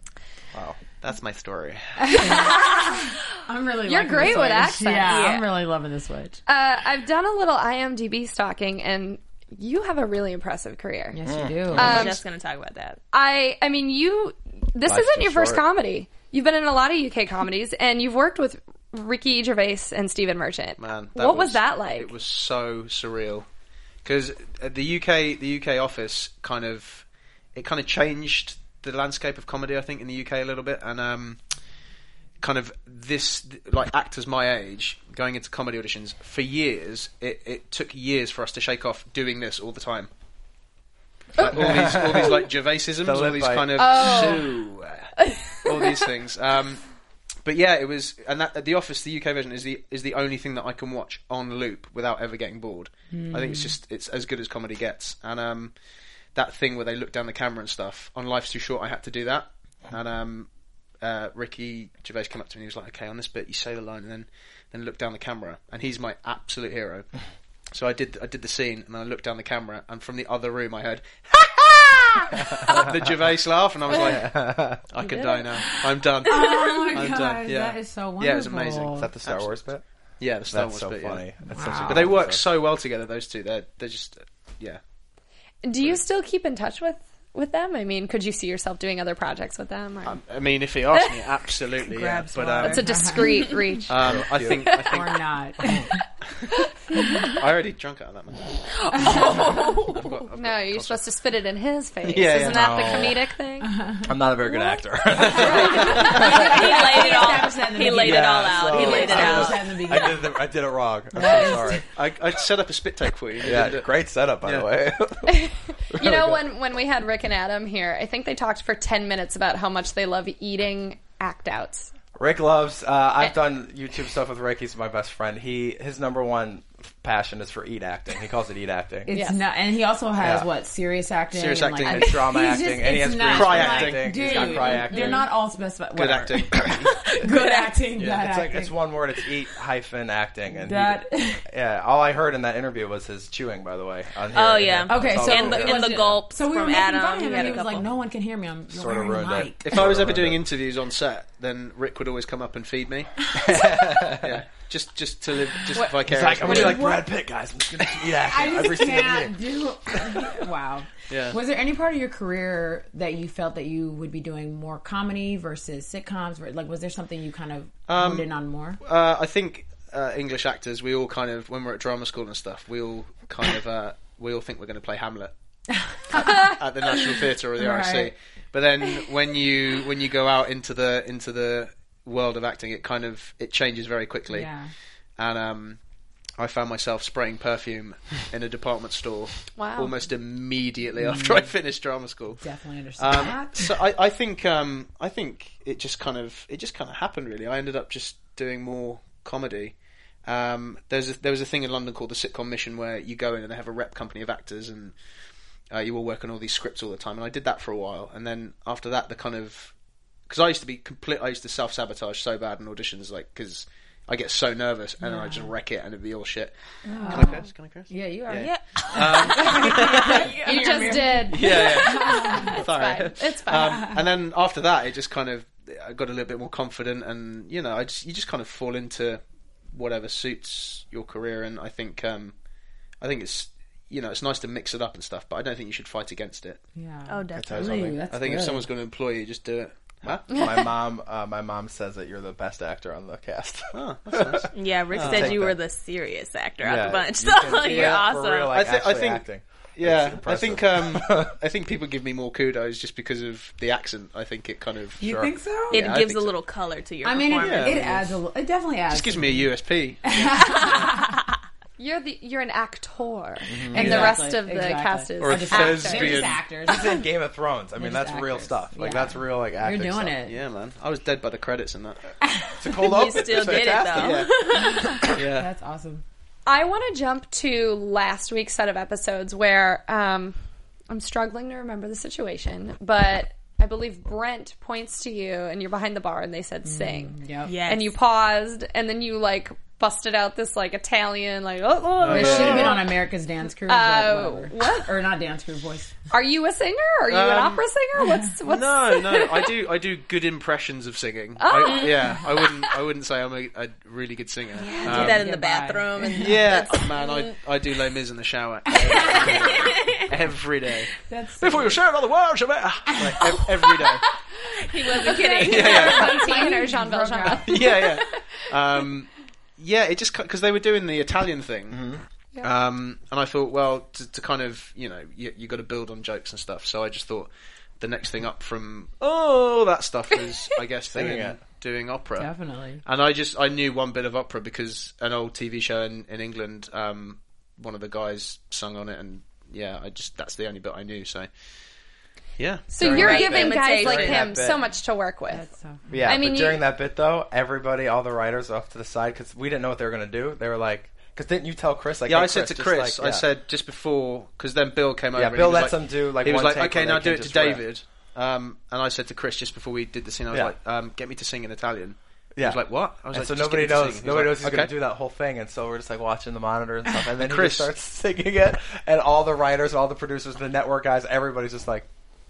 Wow, that's my story. I'm really. You're liking great this with switch. accents. Yeah, Yeah. I'm really loving this switch. Uh, I've done a little IMDb stalking, and you have a really impressive career. Yes, you do. Mm. Uh, I'm just gonna talk about that. I I mean you this Life's isn't too your first short. comedy. You've been in a lot of UK comedies and you've worked with Ricky Gervais and Stephen Merchant. Man, what was, that like? It was so surreal because the UK the UK office kind of it kind of changed the landscape of comedy. I think in the UK a little bit and um, kind of this like actors my age going into comedy auditions for years. It, it took years for us to shake off doing this all the time. Like, all these all these like Gervaisisms, The all lip these bite. kind of so, all these things. Um, but yeah, it was, and that the Office, the UK version is the is the only thing that I can watch on loop without ever getting bored. I think it's just it's as good as comedy gets. And um, that thing where they look down the camera and stuff on Life's Too Short, I had to do that. And um, uh, Ricky Gervais came up to me and he was like, "Okay, on this bit, you say the line and then then look down the camera." And he's my absolute hero. So I did I did the scene and I looked down the camera and from the other room I heard. the Gervais laugh, and I was like, "I can die now. I'm done." Oh my I'm god, done, yeah. that is so wonderful. Yeah, it was amazing. Is that the Star Wars bit? Yeah, the Star That's Wars so bit. yeah. funny. That's such a But good they work episode. so well together. Those two. They're they're just uh, yeah. Do you still keep in touch with with them? I mean, could you see yourself doing other projects with them? Or? I mean, if he asked me, absolutely. yeah. Grabs But one. um, It's a discreet reach. um, I think I or think not. I already drunk it on that man. I've got- I've No, got you're conscious- supposed to spit it in his face. Yeah, Isn't that yeah. the comedic thing? I'm not a very good actor. He laid it established that in all. the He laid it beginning. all Yeah, out. so- he laid it out. That in the beginning. I did, the, I did it wrong. I'm so sorry. I, I set up a spit take for you. You Yeah, didn't do it. great setup by Yeah. the way. You know, when when we had Rick and Adam here, I think they talked for ten minutes about how much they love eating act outs. Rick loves. Uh, I've done YouTube stuff with Rick. He's my best friend. He his number one passion is for eat acting. He calls it eat acting. It's Yes. not, and he also has Yeah. what serious acting, Serious and, acting like, and he's drama just- acting, and he it's has not, cry like, acting. Dude, He's got cry acting. They're not all specified. Good acting. good acting, bad it's like acting. it's one word. It's eat hyphen acting. And he- That- yeah, all I heard in that interview was his chewing. By the way, on here, Oh, and yeah. it- okay, it's so all And the- good. it and wasn't- the gulps So we were from making Adam, fun of he him, had and a he was like, couple. "No one can hear me. I'm Sort of wearing a ruined it. mic." If I was ever Ruined doing it. interviews on set, then Rick would always come up and feed me. yeah. Just just to live just What- It's vicariously. like, I'm gonna be like Brad Pitt, guys. I'm just gonna eat action I every just single year. can't do. wow. Yeah. Was there any part of your career that you felt that you would be doing more comedy versus sitcoms? Or, Like, was there something you kind of honed in on more? uh, I think uh, English actors, we all kind of, when we're at drama school and stuff, we all kind of, uh, we all think we're going to play Hamlet at, at the National Theatre or the RSC. Right. But then when you when you go out into the into the world of acting, it kind of it changes very quickly. Yeah. And um, I found myself spraying perfume in a department store Wow. almost immediately after I finished drama school. Definitely understand Um, that. so I, I think um, I think it just kind of it just kind of happened really. I ended up just doing more comedy. Um, there's a, there was a thing in London called the sitcom mission where you go in and they have a rep company of actors and uh, you all work on all these scripts all the time. And I did that for a while, and then after that, the kind of because I used to be complete. I used to self sabotage so bad in auditions, like because I get so nervous and then I just wreck it and it'd be all shit. Oh. Can I curse? Can I curse? yeah, you are. yeah. Yeah. You just did. yeah, yeah. Sorry. Fine. It's fine. Um, and then after that, it just kind of I got a little bit more confident, and you know, I just you just kind of fall into whatever suits your career. And I think um, I think it's you know it's nice to mix it up and stuff, but I don't think you should fight against it. Yeah. Oh, definitely. Ooh, that's I think if good. someone's going to employ you, just do it. Huh? My mom, uh, my mom says that you're the best actor on the cast. Oh, that's nice. Yeah, Rick take said you were that. the serious actor Yeah, out the bunch. you So can do you're that for awesome. real, like, I thi- I actually think- acting. It's Yeah, I impressive. think um, I think people give me more kudos just because of the accent. I think it kind of You Sure. think so? It Yeah, I gives think a so. little color to your I mean, it, performance. it adds a little. It definitely adds. just gives me a USP. You're the you're an actor, and the Exactly, rest of the exactly. cast is Or a actors. They're thespian. just being- actors. He's in Game of Thrones. I mean, They're that's just real actors. stuff. Like Yeah. that's real like You're acting. doing stuff. it. Yeah, man, I was dead by the credits in that. It's a cold You open. still It's did it fantastic. though. yeah. That's awesome. I want to jump to last week's set of episodes where um, I'm struggling to remember the situation, but I believe Brent points to you and you're behind the bar and they said sing. Yep. Yes. And you paused and then you like busted out this like Italian, like, oh, oh, It oh. should have been on America's Dance Crew. but Oh, whatever. what? Or not Dance Crew, voice. Are you a singer? Are you an Um, opera singer? What's, what's, No, no, I do. I do good impressions of singing. Ah. I, yeah, I wouldn't. I wouldn't say I'm a, a really good singer. Yeah, Do that in the Goodbye. bathroom and yeah oh, man, I, I do Les Mis in the shower every day. That's Before you share another word, Shabbat. like, ev- every day. he wasn't kidding. Fontaine or Jean Valjean. Yeah, yeah. Um, yeah, it just because they were doing the Italian thing. Um, and I thought, well, to, to kind of, you know, you, you got to build on jokes and stuff. So I just thought the next thing up from oh that stuff is, I guess, Singing doing, it. doing opera. Definitely. And I just I knew one bit of opera because an old TV show in, in England, um, one of the guys sung on it, and yeah, I just that's the only bit I knew. So yeah, So you're Right, giving guys imitation. like During him that bit. so much to work with. That's so. Yeah, I mean, but you- during that bit though, everybody, all the writers off to the side because we didn't know what they were gonna do. They were like, because didn't you tell Chris? Like, yeah. hey, I said to just Chris, like, I yeah. said just before because then Bill came over. and he Bill was lets them do, like, he was one like, take okay, where now they do can it to just riff." David. Um, and I said to Chris just before we did the scene, I was Yeah. like, um, get me to sing in Italian. He Yeah. was like, what? I And was like, so "Just nobody get me to knows. sing." He was Nobody like, knows he's okay. gonna do that whole thing, and so we're just like watching the monitor and stuff. And then Chris Chris- starts singing it, and all the writers, all the producers, the network guys, everybody's just like,